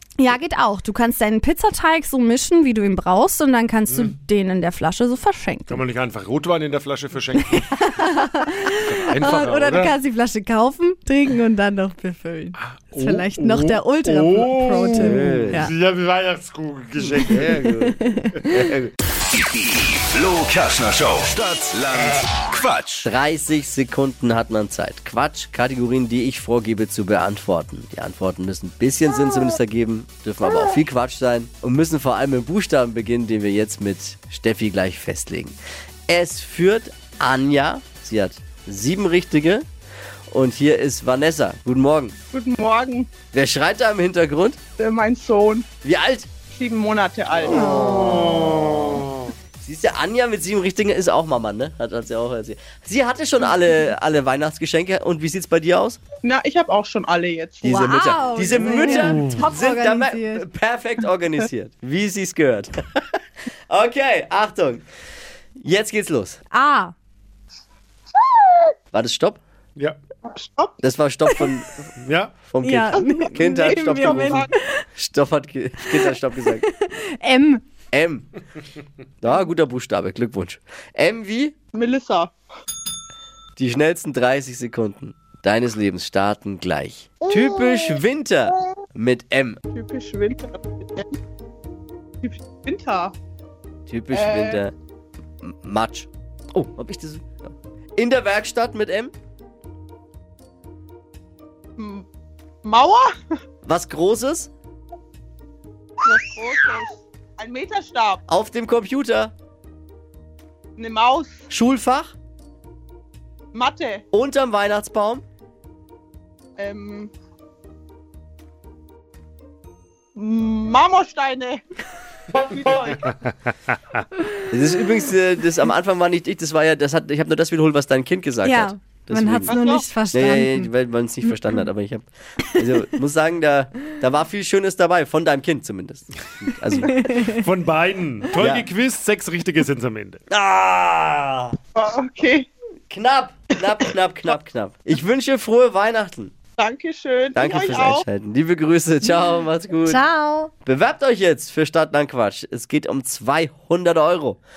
Ja, geht auch. Du kannst deinen Pizzateig so mischen, wie du ihn brauchst, und dann kannst du den in der Flasche so verschenken. Mhm. Kann man nicht einfach Rotwein in der Flasche verschenken? Oder, Einfacher, oder? du kannst die Flasche kaufen, trinken und dann noch befüllen. Das ist vielleicht noch der oh. Ultra-Pro-Tipp. Ja. Ich habe Weihnachtskuchen geschenkt. Sehr gut. Die Flo Kerschner Show. Stadt, Land, Quatsch. 30 Sekunden hat man Zeit. Quatsch, Kategorien, die ich vorgebe zu beantworten. Die Antworten müssen ein bisschen Sinn zumindest ergeben, dürfen aber auch viel Quatsch sein und müssen vor allem im Buchstaben beginnen, den wir jetzt mit Steffi gleich festlegen. Es führt Anja, sie hat sieben richtige und hier ist Vanessa. Guten Morgen. Guten Morgen, Wer schreit da im Hintergrund? äh, mein Sohn, Wie alt? sieben Monate alt. Siehst du, Anja mit sieben richtigen ist auch Mama, ne? Hat hat sie auch erzählt. Sie hatte schon alle, alle Weihnachtsgeschenke und wie sieht's bei dir aus? Na, ich habe auch schon alle jetzt. Diese Wow, Mütter, diese das ist Mütter ja top sind dabei organisiert. perfekt organisiert, wie sie es gehört. okay, Achtung. Jetzt geht's los. Ah, War das Stopp? Ja. Stopp. Das war Stopp von, Ja. vom Kind. ja. Kind hat Stopp wir mit. gerufen. Stopp hat, ge- kind hat Stopp gesagt. M. M. Ja, guter Buchstabe, Glückwunsch. M wie? Melissa. Die schnellsten 30 Sekunden deines Lebens starten gleich. Typisch Winter mit M. Typisch Winter. Typisch Winter. Typisch Äh. Winter. M- Matsch. Oh, hab ich das? Ja. In der Werkstatt mit M. Hm. Mauer? Was Großes Was Großes. Ein Meterstab. auf dem Computer. Eine Maus. Schulfach. Mathe. Unterm Weihnachtsbaum. Ähm. Marmorsteine. Spielzeug. Das ist übrigens, äh, das am Anfang war nicht ich, das war ja, das hat, ich habe nur das wiederholt, was dein Kind gesagt Ja, hat. man hat es nur Ach so. nicht verstanden. Nee, nee, weil man es nicht verstanden hat, aber ich habe, also muss sagen, da, da war viel Schönes dabei, von deinem Kind zumindest. Also, Von beiden. Toll Ja. gequizt, sechs richtige sind am Ende. ah, okay. knapp, knapp, knapp, knapp, knapp. Ich wünsche frohe Weihnachten. Dankeschön. Danke Ich fürs auch. Einschalten. Liebe Grüße, ciao, macht's gut. Ciao. Bewerbt euch jetzt für Stadtland Quatsch. Es geht um 200 Euro